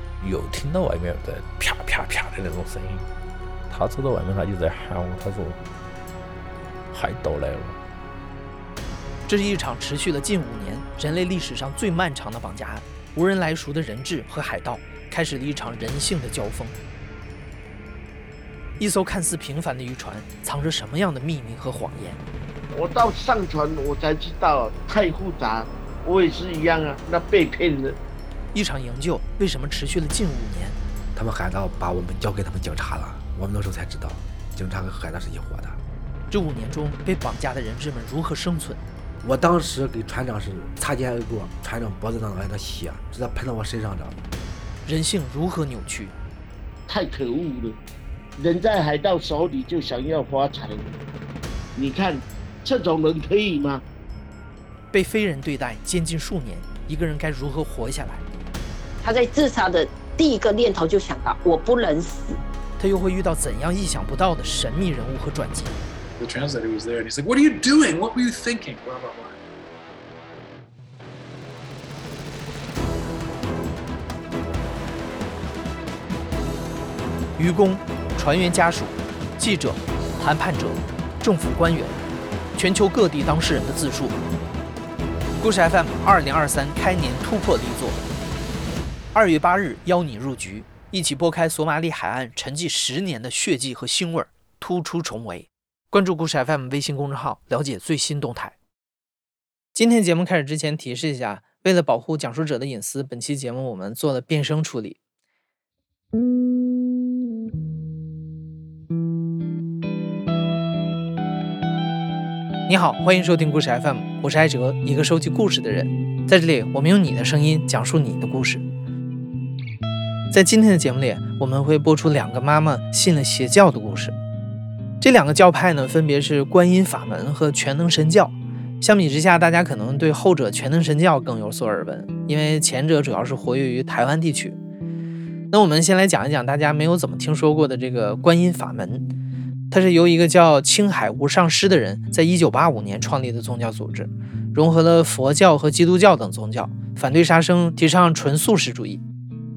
又听到外面在啪啪啪的那种声音，他走到外面，他就在喊我，他说：“海盗来了。”这是一场持续了近五年、人类历史上最漫长的绑架案。无人来赎的人质和海盗开始了一场人性的交锋。一艘看似平凡的渔船，藏着什么样的秘密和谎言？我到上船，我才知道太复杂。我也是一样啊，那被骗了。一场营救为什么持续了近五年？他们海盗把我们交给他们警察了，我们那时候才知道，警察和海盗是一伙的。这五年中，被绑架的人质们如何生存？我当时给船长是擦肩而过，船长脖子上来的血直接喷到我身上的。人性如何扭曲？太可恶了！人在海盗手里就想要发财，你看。这种人可以吗？被非人对待，监禁数年，一个人该如何活下来？他在自杀的第一个念头就想到我不能死。他又会遇到怎样意想不到的神秘人物和转机？The translator was there and he's like, "What are you doing? What were you thinking?" Blah blah blah. 渔工、船员家属、记者、谈判者、政府官员。全球各地当事人的自述。故事 FM 二零二三开年突破力作。二月八日，邀你入局，一起拨开索马里海岸沉寂十年的血迹和腥味，突出重围。关注故事 FM 微信公众号，了解最新动态。今天节目开始之前，提示一下，为了保护讲述者的隐私，本期节目我们做了变声处理。你好，欢迎收听故事 FM，我是艾哲，一个收集故事的人。在这里，我们用你的声音讲述你的故事。在今天的节目里，我们会播出两个妈妈信了邪教的故事。这两个教派呢，分别是观音法门和全能神教。相比之下，大家可能对后者全能神教更有所耳闻，因为前者主要是活跃于台湾地区。那我们先来讲一讲大家没有怎么听说过的这个观音法门。它是由一个叫青海无上师的人，在一九八五年创立的宗教组织，融合了佛教和基督教等宗教，反对杀生，提倡纯素食主义。